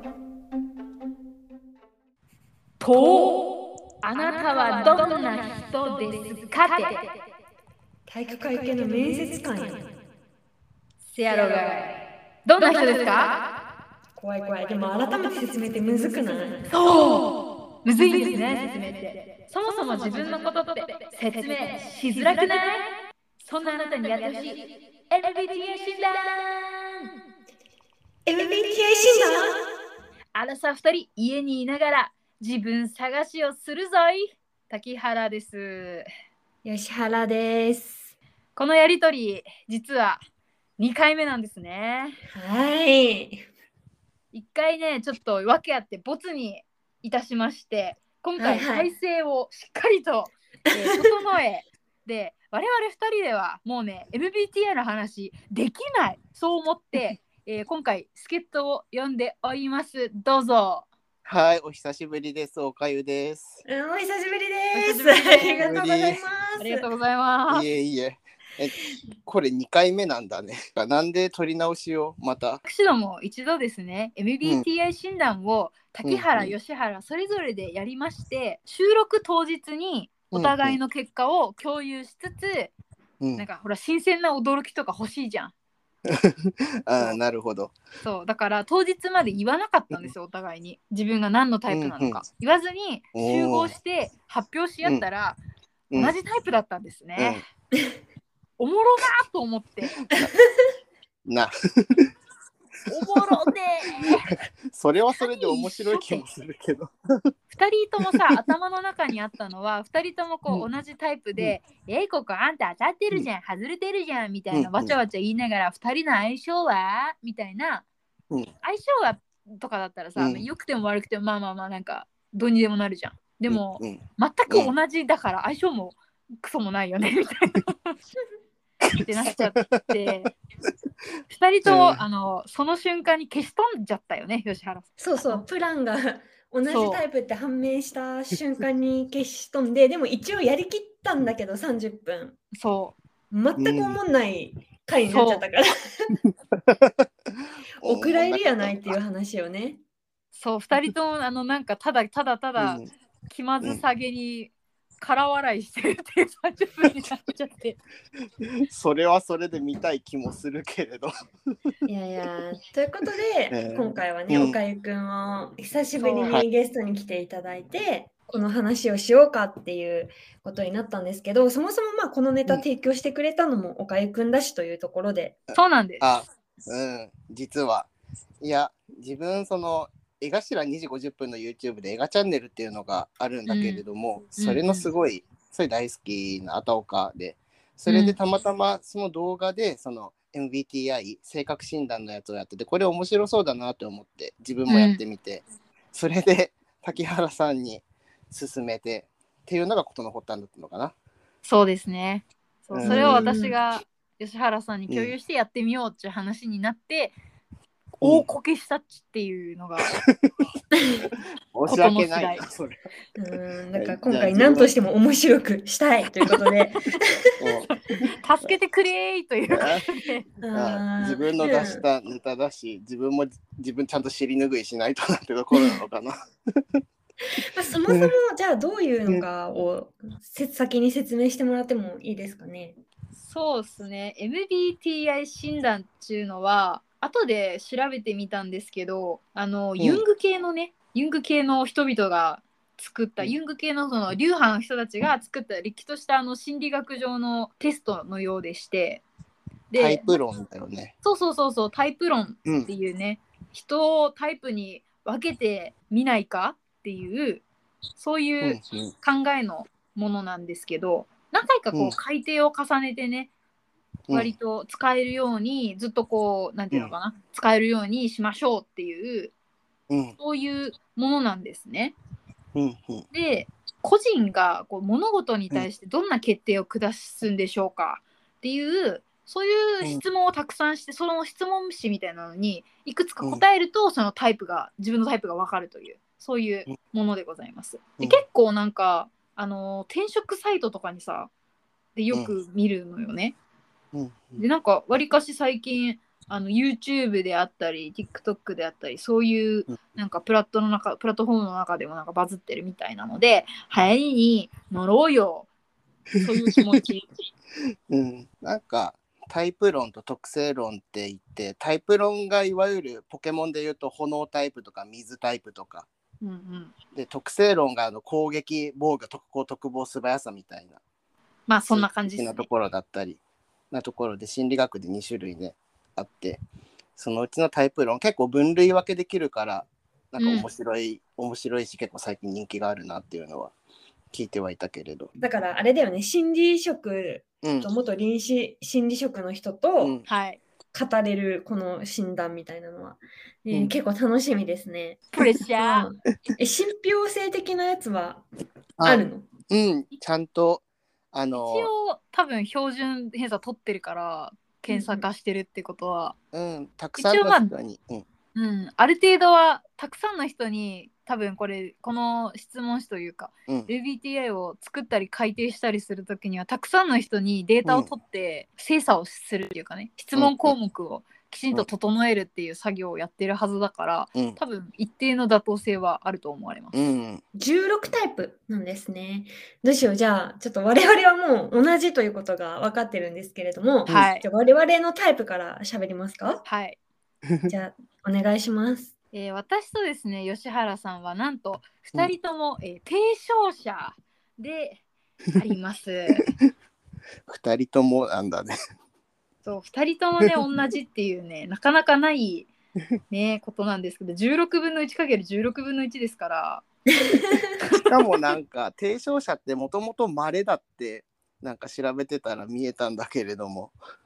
とあなたはどんな人ですかって体育会系の面接官やせやろがどんな人ですか怖い怖いでも改めて説明ってむずくないそうむずいですね説明ってそもそも自分のことって説明しづらくないそんなあなたにやってほしい MBTI 診断 MBTI 診あらさ二人家にいながら自分探しをするぞい滝原です断吉原ですこのやりとり実は2回目なんですねはい1回ねちょっと訳あってボツにいたしまして今回はいはい体制をしっかりと、えー 整えで我々2人ではもうね MBTI の話できないそう思って、えー今回助っ人を呼んでおりますどうぞはい、お久しぶりです。おかゆです。うんお久しぶりですお久しぶりですありがとうございますありがとうございまいすえいえ。え、これ2回目なんだね。 なんで撮り直しをまた。私ども一度ですね MBTI 診断を滝原、吉原それぞれでやりまして収録当日にお互いの結果を共有しつつ、うんなんかほら新鮮な驚きとか欲しいじゃん。あーなるほど。そうだから当日まで言わなかったんですよお互いに自分が何のタイプなうんのうんか言わずに集合して発表し合ったらう同んじタイプだったんですうねん。おもろなと思ってな、おもろねそれはそれで面白い気もするけど。 2人ともさ頭の中にあったのは2人ともこううん同じタイプで「えいここあんた当たってるじゃん外れてるじゃん」みたいなうんわちゃわちゃ言いながら「2人の相性は?」みたいなうん相性はとかだったらさうん良くても悪くてもまあまあまあなんかどうにでもなるじゃん。でもうん、全く同じだから相性もクソもないよ ねみたいなってなっちゃって2人と、うんあのその瞬間に消し飛んじゃったよね吉原さそうそうプランが同じそうタイプって判明した瞬間に消し飛んででも一応やりきったんだけど30分ん。そう全く思んない回になっちゃったから、お蔵入りやないっていう話をねそう2人と もあのなんかただただただうん気まずさげに空笑いしてるっていう30分になっちゃってそれはそれで見たい気もするけれど。いやいやということで、えー今回はね、 うんおかゆくんを久しぶりそうはにゲストに来ていただいてこの話をしようかっていうことになったんですけどそもそもまあこのネタうん提供してくれたのもおかゆくんだしというところで、そうなんですあ、うん、実は。いや、自分、その、絵頭2時50分の YouTube で映画チャンネルっていうのがあるんだけれども、それのすごい、それ大好きなあたおかで、それでたまたまその動画で、その MBTI、性格診断のやつをやってて、これ面白そうだなと思って、自分もやってみて、それで滝原さんに勧めて、っていうのがことの発端だったのかな。そうですねそううんそれを私が吉原さんに共有してやってみようっていう話になって、うん大こけしたっちっていうのが申し訳ないな、それ。うーんだはからいじゃあ今回何としても面白くしたいということでうん助けてくれーということで あーあ自分の出したネタだし、自分も自分ちゃんと尻拭いしないとなってところなのかな。まあそもそもじゃあどういうのかをせ先に説明してもらってもいいですかね。そうですね MBTI 診断っていうのは後で調べてみたんですけどあの、んユング系のねユング系の人々が作った、うんユング系のその流派の人たちが作ったれっきとしたあの心理学上のテストのようでしてタイプ論だよね。そうそうそうそうタイプ論うっんて。いうね人をタイプに分けてみないかっていうそうういうんうん考えのものなんですけど何回かこううん改定を重ねてねうん割と使えるようにずっとこうなんていうのかな使えるようにしましょうっていううんそういうものなんですね。うんうんで個人がこう物事に対してどんな決定を下すんでしょうかっていうそういう質問をたくさんして、その質問紙みたいなのにいくつか答えると、そのタイプが自分のタイプが分かるというそういうものでございます。うでん結構なんかあのー転職サイトとかにさでよく見るのよね。うんでなんかわりかし最近あの YouTube であったり TikTok であったりそういううんなんかプラットの中プラットフォームの中でもなんかバズってるみたいなので流行りに乗ろうよそういう気持 ちうん、なんかタイプ論と特性論って言ってタイプ論がいわゆるポケモンで言うと炎タイプとか水タイプとかうん、うん、で特性論があの攻撃防御特攻特防素早さみたいなまあそんな感じです、的なねと、ころだったりなところで心理学で2種類ねあってそのうちのタイプ論結構分類分けできるからなんか面白い、面白いし結構最近人気があるなっていうのは聞いてはいたけれど。だからあれだよね心理職うんと元臨死心理職の人うとんはい語れるこの診断みたいなのは、ねうん結構楽しみですね。プレッシャーうんえ信憑性的なやつはああるのうん、ちゃんとあの一応多分標準偏差取ってるから検査化してるってことは、うん、たくさん一応まあの人に、うんうんある程度はたくさんの人に多分これこの質問紙というかうん LBTI を作ったり改定したりするときにはたくさんの人にデータを取って精査をするっていうかね、質問項目をきちんと整えるっていう作業をやってるはずだからうん多分一定の妥当性はあると思われます。うん、 16タイプなんですね。どうしよう。じゃあ、ちょっと我々はもう同じということが分かってるんですけれども、はいじゃあ我々のタイプから喋りますかはいじゃあ、お願いします。えー私とですね吉原さんはなんと2人とも、えー提唱者であります 二人ともなんだね。 そう2人ともね同じっていうねなかなかない、ね、ことなんですけど16分の 1×16 分の1ですからしかもなんか提唱者ってもともと稀だってなんか調べてたら見えたんだけれども